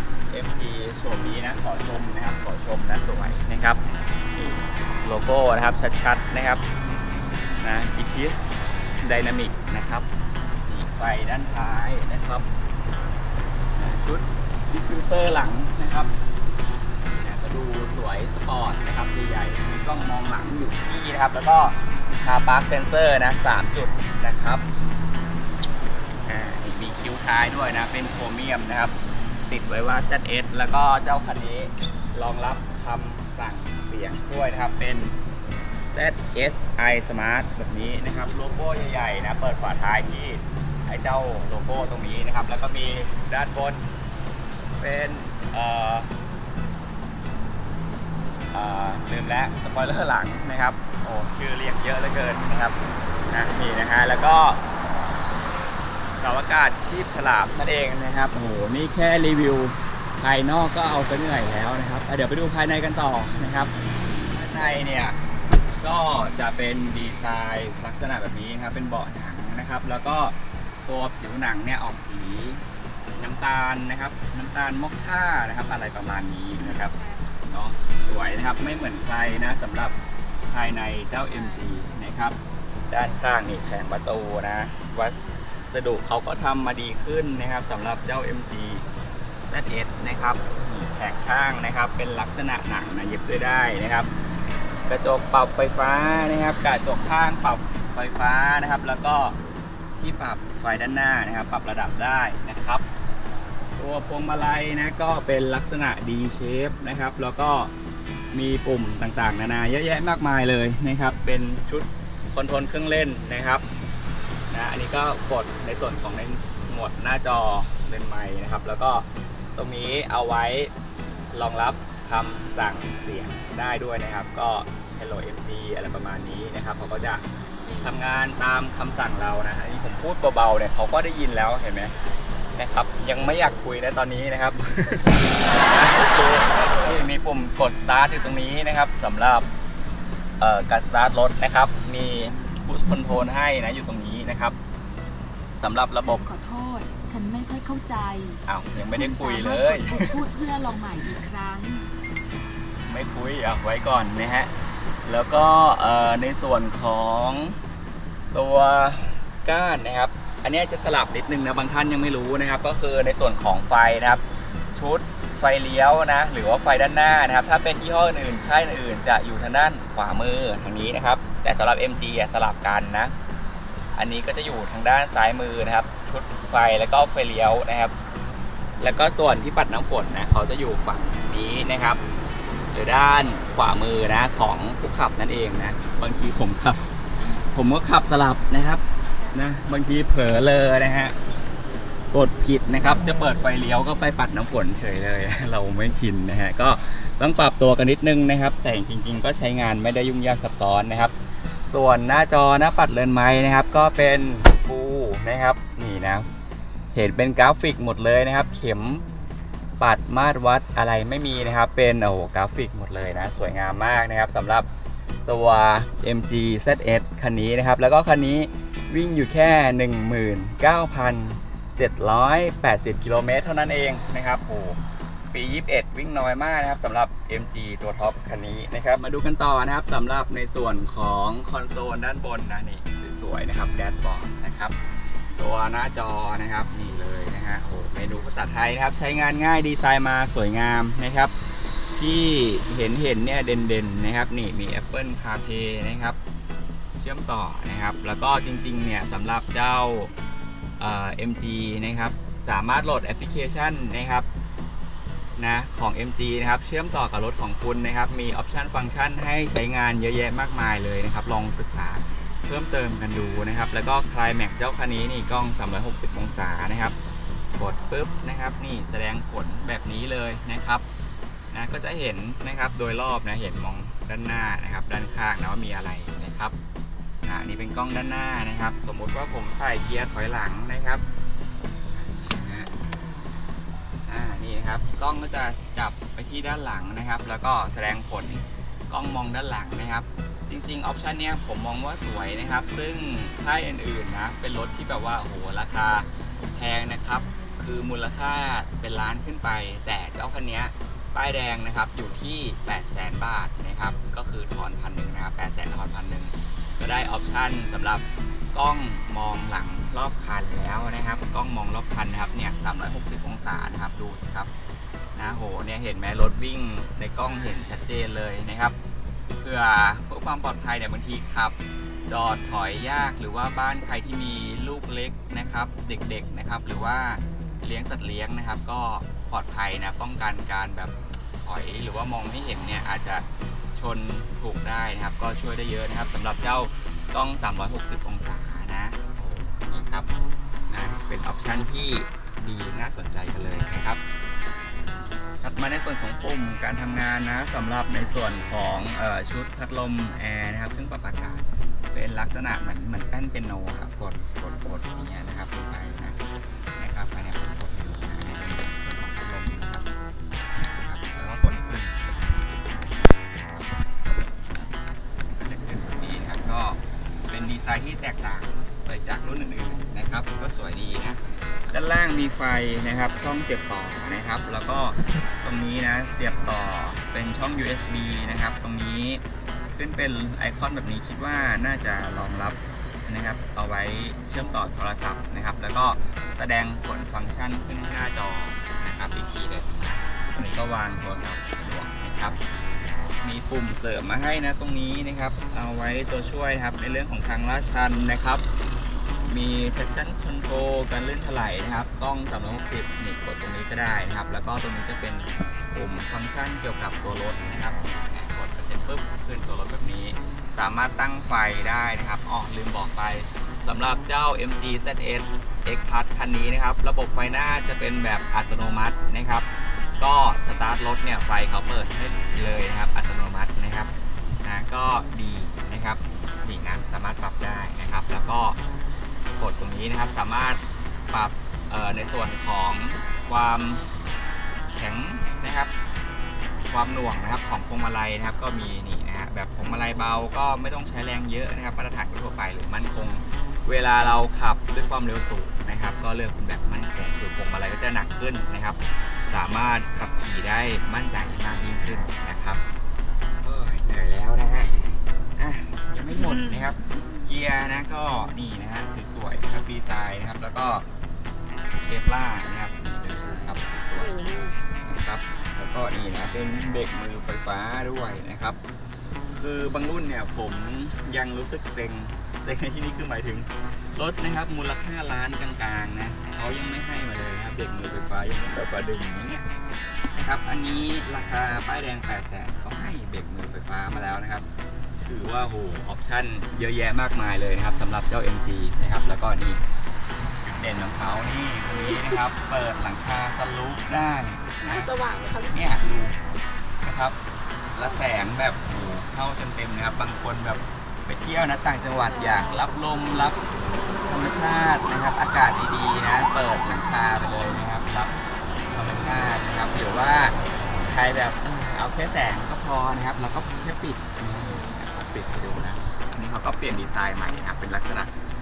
MG โฉมนี้นะขอชมนะครับขอชมนะสวยนะครับโลโก้นะครับชัดๆนะครับนะอีทิสไดนามิกนะครับไฟด้านท้ายนะครับ ชุดดิฟิวเตอร์หลังนะครับเนี่ยก็ดูสวยสปอร์ตนะครับใหญ่ๆมีกล้องมองหลังอยู่ที่นะครับ แล้วก็คาปาร์คเซนเซอร์นะสามจุดนะครับอ่านี่มีคิ้วท้ายด้วยนะเป็นโครเมียมนะครับ ติดไว้ว่า ZS แล้วก็เจ้าคันนี้รองรับคำสั่งเสียงด้วยนะครับเป็น ZSI Smart แบบนี้นะครับโลโก้ใหญ่ๆนะเปิดฝาท้ายที่ไอ้เจ้าโลโก้ตรงนี้นะครับ แล้วก็มีด้านบน เป็นเอ่อเอ่อลืมแล้วสปอยเลอร์หลังนะครับโอ้ชื่อเรียกเยอะเหลือเกินนะครับนะนี่นะฮะแล้วก็เสาวอากาศคีบฉลามนั่นเองนะครับโอ้โหนี่แค่รีวิวภายนอกก็เอาซะเหนื่อยแล้วนะครับอะเดี๋ยวไปดูภายในกันต่อนะครับภายในเนี่ยก็จะเป็นดีไซน์ลักษณะแบบนี้นะครับเป็นเบาะหนังนะครับ แล้วก็ตัวผิวหนังเนี่ยออกสี น้ำตาลนะครับ น้ำตาลมอคค่านะครับ อะไรประมาณนี้นะครับเนาะสวยนะครับไม่เหมือนใครนะสำหรับภายในเจ้า MG นะครับ ด้านข้างนี่แผงประตูนะวัสดุเขาก็ทำมาดีขึ้นนะครับสำหรับเจ้า MG ZS นะครับแผงข้างนะครับ เป็นลักษณะหนังนะเย็บด้วยได้นะครับ กระจกปรับไฟฟ้านะครับ กระจกข้างปรับไฟฟ้านะครับ แล้วก็ที่ปรับไฟด้านหน้านะครับ ปรับระดับได้นะครับ ตัวพวงมาลัยนะก็เป็นลักษณะ D shape นะครับ แล้วก็มีปุ่มต่างๆ นานาเยอะแยะมากมายเลยนะครับ เป็นชุดคอนโทรลเครื่องเล่นนะครับนะอันนี้ก็กดในส่วนของในหมวดหน้าจอเลนไมค์นะครับ แล้วก็ตรงนี้เอาไว้รองรับคำสั่งเสียงได้ด้วยนะครับ ก็ Hello MC อะไรประมาณนี้นะครับเขาก็จะทำงานตามคำสั่งเรานะอันนี้ผมพูดเบาๆเนี่ยเขาก็ได้ยินแล้วเห็นไหม นะครับ ยังไม่อยากคุยนะตอนนี้นะครับ โอเคนี่มีปุ่มกด start อยู่ตรงนี้นะครับสำหรับเอ่อการ start รถนะครับ มีพุชคอนโทรลให้นะอยู่ตรงนี้นะครับสำหรับระบบขอโทษ ฉันไม่ค่อยเข้าใจอ้าวยังไม่ได้คุยเลย คุณสามารถกดปุ่มพูดเพื่อลองใหม่อีกครั้ง ไม่คุยอะไว้ก่อนนะฮะ แล้วก็เอ่อในส่วนของตัวก้านนะครับ อันนี้จะสลับนิดนึงนะบางท่านยังไม่รู้นะครับ ก็คือในส่วนของไฟนะครับ ชุดไฟเลี้ยวนะ หรือว่าไฟด้านหน้านะครับ ถ้าเป็นยี่ห้ออื่นค่ายอื่นจะอยู่ทางด้านขวามือทางนี้นะครับ แต่สำหรับ MG สลับกันนะ อันนี้ก็จะอยู่ทางด้านซ้ายมือนะครับ ชุดไฟแล้วก็ไฟเลี้ยวนะครับ แล้วก็ส่วนที่ปัดน้ำฝนนะเขาจะอยู่ฝั่งนี้นะครับหรือด้านขวามือนะของผู้ขับนั่นเองนะบางทีผมขับ ผมก็ขับสลับนะครับ นะบางทีเผลอเลยนะฮะกดผิดนะครับ จะเปิดไฟเลี้ยวก็ไปปัดน้ำฝนเฉยเลย เราไม่ชินนะฮะก็ต้องปรับตัวกันนิดนึงนะครับ แต่จริง ๆ ก็ใช้งานไม่ได้ยุ่งยากซับซ้อนนะครับ ส่วนหน้าจอหน้าปัดเรือนไม้นะครับ ก็เป็นฟูนะครับนี่นะเห็นเป็นกราฟิกหมดเลยนะครับ เข็มปัดมาตรวัดอะไรไม่มีนะครับ เป็นโอ้โหกราฟิกหมดเลยนะ สวยงามมากนะครับสำหรับตัว MG ZS คันนี้นะครับ แล้วก็คันนี้ วิ่งอยู่แค่ 19,780 กิโลเมตรเท่านั้นเองนะครับโอ้ปี 21 วิ่งน้อยมากนะครับสำหรับ MG ตัวท็อปคันนี้นะครับมาดูกันต่อนะครับสำหรับในส่วนของคอนโซลด้านบนนะนี่สวยๆนะครับแดชบอร์ดนะครับตัวหน้าจอนะครับนี่เลยนะฮะโอ้เมนูภาษาไทยนะครับใช้งานง่ายดีไซน์มาสวยงามนะครับ ที่เห็นเห็นเนี่ยเด่นๆนะครับนี่มี Apple CarPlay นะครับ ชื่อมต่อนะครับ แล้วก็จริงๆเนี่ยสำหรับเจ้าเอ่อ MG นะครับสามารถโหลดแอปพลิเคชันนะครับนะของ MG นะครับเชื่อมต่อกับรถของคุณนะครับ มีออปชันฟังก์ชันให้ใช้งานเยอะแยะมากมายเลยนะครับ ลองศึกษาเพิ่มเติมกันดูนะครับ แล้วก็คลายแม็กเจ้าคันนี้นี่กล้อง 360 องศานะครับ กดปุ๊บนะครับ นี่แสดงผลแบบนี้เลยนะครับนะก็จะเห็นนะครับโดยรอบนะเห็นมองด้านหน้านะครับ ด้านข้างนะว่ามีอะไรนะครับ อ่านี่เป็นกล้องด้านหน้านะครับ สมมุติว่าผมใส่เกียร์ถอยหลังนะครับนะอ่านี่ครับกล้องก็จะจับไปที่ด้านหลังนะครับ แล้วก็แสดงผลกล้องมองด้านหลังนะครับ จริงๆออปชันเนี้ยผมมองว่าสวยนะครับ ซึ่งค่ายอื่นๆนะเป็นรถที่แบบว่าโอ้โหราคาแพงนะครับ คือมูลค่าเป็นล้านขึ้นไป แต่เจ้าคันนี้ป้ายแดงนะครับอยู่ที่ 8 0 0แสนบาทนะครับ ก็คือทอนพันหนึ่งนะครับ 8 0 0แสนทอนพันหนึ่ง ก็ได้ออปชันสำหรับกล้องมองหลังรอบคันแล้วนะครับ กล้องมองรอบคันนะครับเนี่ย 360 องศานะครับ ดูสิครับนะโห เนี่ยเห็นไหมรถวิ่งในกล้องเห็นชัดเจนเลยนะครับ เพื่อเพื่อความปลอดภัยเนี่ยบางทีขับจอดถอยยากหรือว่าบ้านใครที่มีลูกเล็กนะครับ เด็กๆนะครับ หรือว่าเลี้ยงสัตว์เลี้ยงนะครับ ก็ปลอดภัยนะป้องกันการแบบถอยหรือว่ามองไม่เห็นเนี่ยอาจจะ ชนถูกได้นะครับ ก็ช่วยได้เยอะนะครับสำหรับเจ้ากล้อง 360 องศานะโอ้นี่ครับนะเป็นออปชันที่ดีน่าสนใจกันเลยนะครับถัดมาในส่วนของปุ่มการทำงานนะสำหรับในส่วนของออชุดพัดลมแอร์นะครับเครื่องปรับอากาศเป็นลักษณะเหมือนเหมือนแป้นเป็นโนครับกดกดกดอย่างเงี้ยนะครับลงไปนะ แตกต่างไปจากรุ่นอื่นๆนะครับก็สวยดีนะด้านล่างมีไฟนะครับช่องเสียบต่อนะครับ แล้วก็ตรงนี้นะเสียบต่อเป็นช่อง USB นะครับ ตรงนี้ขึ้นเป็นไอคอนแบบนี้คิดว่าน่าจะรองรับนะครับ เอาไว้เชื่อมต่อโทรศัพท์นะครับ แล้วก็แสดงผลฟังก์ชันขึ้นหน้าจอนะครับอีกทีหนึงนะตรงนี้ก็วางโทรศัพท์สะดวกนะครับ มีปุ่มเสริมมาให้นะตรงนี้นะครับ เอาไว้ตัวช่วยครับในเรื่องของทางลาดชันนะครับ มี traction control การลื่นถลายนะครับกล้อง 360 นี่กดตรงนี้ก็ได้นะครับ แล้วก็ตรงนี้จะเป็นปุ่มฟังก์ชันเกี่ยวกับตัวรถนะครับกดไปเสร็จปุ๊บขึ้นตัวรถแบบนี้ สามารถตั้งไฟได้นะครับอ๋อลืมบอกไปสำหรับเจ้า MG ZS X Plus คันนี้นะครับ ระบบไฟหน้าจะเป็นแบบอัตโนมัตินะครับ ก็สตาร์ทรถเนี่ยไฟเขาเปิดให้เลยนะครับ ก็ดีนะครับนี่นะสามารถปรับได้นะครับ แล้วก็กดตรงนี้นะครับ สามารถปรับในส่วนของความแข็งนะครับ ความหน่วงนะครับของพวงมาลัยนะครับ ก็มีนี่นะฮะแบบพวงมาลัยเบาก็ไม่ต้องใช้แรงเยอะนะครับมาตรฐานทั่วไปหรือมั่นคง เวลาเราขับด้วยความเร็วสูงนะครับ ก็เลือกเป็นแบบมั่นคงคือพวงมาลัยก็จะหนักขึ้นนะครับ สามารถขับขี่ได้มั่นใจมากยิ่งขึ้นนะครับ นื่อยแล้วนะฮะอะยังไม่หมดนะครับ เกียร์นะก็นี่นะฮะสวยๆนะครับดีไซน์นะครับ แล้วก็เคปล่านะครับนี่เป็นสูครับสวยๆนะครับ แล้วก็นี่นะเป็นเบรกมือไฟฟ้าด้วยนะครับ คือบางรุ่นเนี่ยผมยังรู้สึกเซ็งเซ็งในที่นี้คือหมายถึงรถนะครับมูลค่าล้านกลางๆนะเขายังไม่ให้มาเลยนะครับเบรกมือไฟฟ้ายังเป็นแบบประดึงอย่างเงี้ยนะครับ อันนี้ราคาป้ายแดง8 0 0แสนเขาให้เบ รกมือไฟฟ้ามาแล้วนะครับ ถือว่าโหออปชั่นเยอะแยะมากมายเลยนะครับสำหรับเจ้า MG นะครับ แล้วก็นี่จุดเด่นของเขานี่ตรงนี้นะครับ เปิดหลังคาสลูปได้นะสว่างไหมคะเนี่ยดูนะครับ และแสงแบบโหเข้าเต็มๆนะครับ บางคนแบบไปเที่ยวนะต่างจังหวัดอยากรับลมรับธรรมชาตินะครับ อากาศดีๆนะเปิดหลังคาไปเลยนะครับรับธรรมชาตินะครับหรือว่าใครแบบเออ เอาแค่แสงก็พอนะครับเราก็แค่ปิดนะครับปิดให้ดูนะอันนี้เขาก็เปลี่ยนดีไซน์ใหม่นะครับเป็นลักษณะ